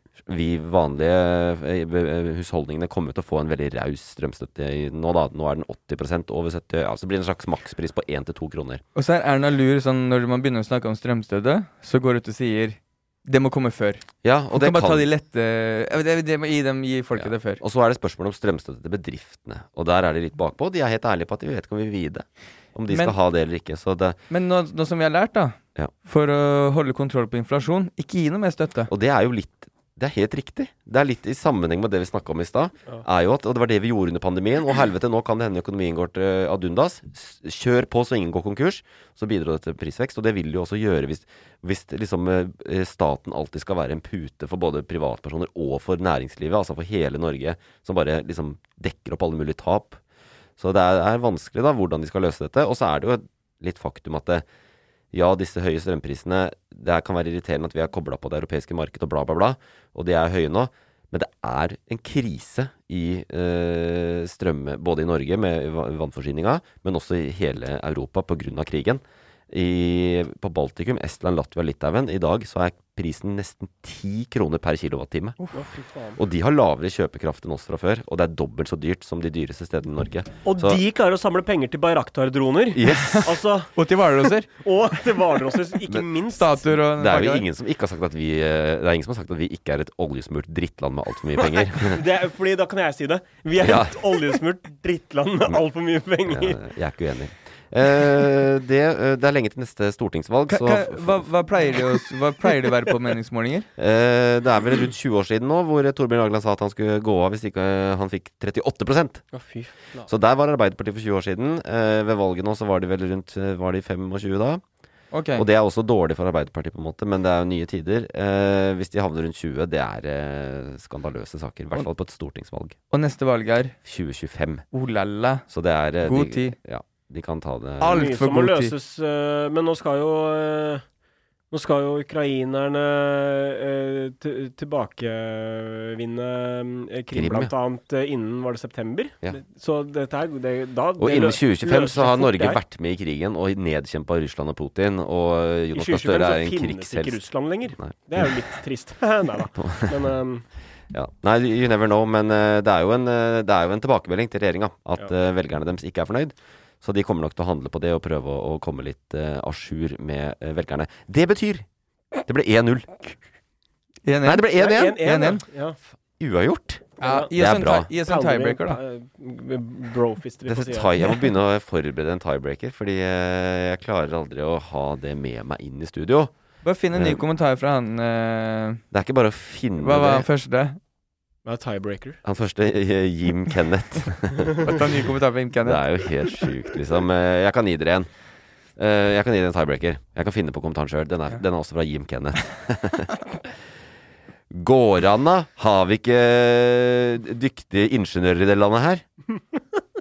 vi vanlige eh, husholdningene kommer til å få en veldig raus strømstøtte nå, da. Nå er den 80 over 70 Ja, så blir det en slags makspris på 1-2 kroner. Og så er Erna lur sånn når man begynner å snakke om strømstøtte, så går hun ut og sier det må komme før. Ja, og det kan bare kan ta de lette det, det må gi, dem, gi folket det før. Og så er det spørsmål om strømstøtte til bedriftene. Og der er de litt bakpå. De er helt ærlige på at de vet ikke om vi vil gi det. Om de Men- skal ha det eller ikke. Så det, Men nå, nå som vi har lært, da, Ja. for å holde kontroll på inflasjon, ikke gi noe mer støtte. og det er jo litt Det er helt riktig. Det er litt i sammenheng med det vi snakka om i stad. Er jo at, Og det var det vi gjorde under pandemien. Og helvete, nå kan det hende økonomien går til eh, ad undas. Kjør på så ingen går konkurs. Så bidrar det til prisvekst. Og det vil det jo også gjøre hvis, hvis liksom eh, staten alltid skal være en pute for både privatpersoner og for næringslivet. Altså for hele Norge. Som bare liksom dekker opp alle mulige tap. Så det er, er vanskelig da hvordan de skal løse dette. Og så er det jo litt faktum at det, ja, disse høye strømprisene Det kan være irriterende at vi er kobla på det europeiske markedet og bla, bla, bla. Og de er høye nå. Men det er en krise i eh, strøm både i Norge med vannforsyninga, men også i hele Europa pga. krigen. I, på Baltikum, Estland, Latvia, Litauen i dag så er prisen nesten 10 kroner per kilowattime. Og de har lavere kjøpekraft enn oss fra før, og det er dobbelt så dyrt som de dyreste stedene i Norge. Og Så- de klarer å samle penger til Bayraktar-droner. Yes. Altså, Og til hvalrosser. og til hvalrosser, ikke minst. Statuer og Det er jo ingen som ikke har sagt at vi eh, Det er ingen som har sagt at vi ikke er et oljesmurt drittland med altfor mye penger. Det er, fordi da kan jeg si det. Vi er Ja. et oljesmurt drittland med altfor mye penger. Ja, jeg er ikke uenig. Eh, det, eh, det er lenge til neste stortingsvalg, Ka, hva, hva, pleier det å, hva pleier det å være på meningsmålinger? eh, Det er vel rundt 20 år siden nå hvor Torbjørn Jagland sa at han skulle gå av hvis ikke han fikk 38 oh, fy. Så der var Arbeiderpartiet for 20 år siden. Eh, ved valget nå så var de vel rundt Var de 25 da. Okay. Og det er også dårlig for Arbeiderpartiet, på en måte, men det er jo nye tider. Eh, hvis de havner rundt 20, det er eh, skandaløse saker. I hvert fall på et stortingsvalg. Og neste valg er 2025. oh la la. Så det er eh, God de, tid. Ja, de kan ta det Alt som må god tid. løses, eh, men nå skal jo eh, Nå skal jo ukrainerne eh, til- tilbakevinne Krim, blant annet innen Var det september? Ja. Så dette her det, da, Og det innen 2025 så har Norge vært med i krigen og nedkjempa Russland og Putin. Og Jonas Gahr Støre er en finnes ikke. Russland lenger. Nei. Det er jo litt trist. Nei da. Men um, Ja. Nei, you never know, men uh, det, er jo en, uh, det er jo en tilbakemelding til regjeringa at Ja. eh, velgerne deres ikke er fornøyd. Så de kommer nok til å handle på det og prøve å, å komme litt uh, à jour med uh, velgerne. Det betyr Det ble 1-0. Nei, det ble 1-1. 1-1. Ja. Uavgjort. Ja, Det er bra. gi oss en tiebreaker, da. på Dette jeg må begynne å forberede en tiebreaker, fordi eh, jeg klarer aldri å ha det med meg inn i studio. Bare finn en ny Eh, kommentar fra han Uh, Det er ikke bare å finne Hva var det. første? Hva er tiebreaker? Han første, eh, Jim Kenneth. Ta en ny kommentar fra Jim Det er jo helt sjukt, liksom. Eh, Jeg kan gi dere en. Eh, Jeg kan gi dere en tiebreaker. Jeg kan finne på kommentaren sjøl. Den, den er også fra Jim Kenneth. Går an, da? Har vi ikke dyktige ingeniører i det landet her?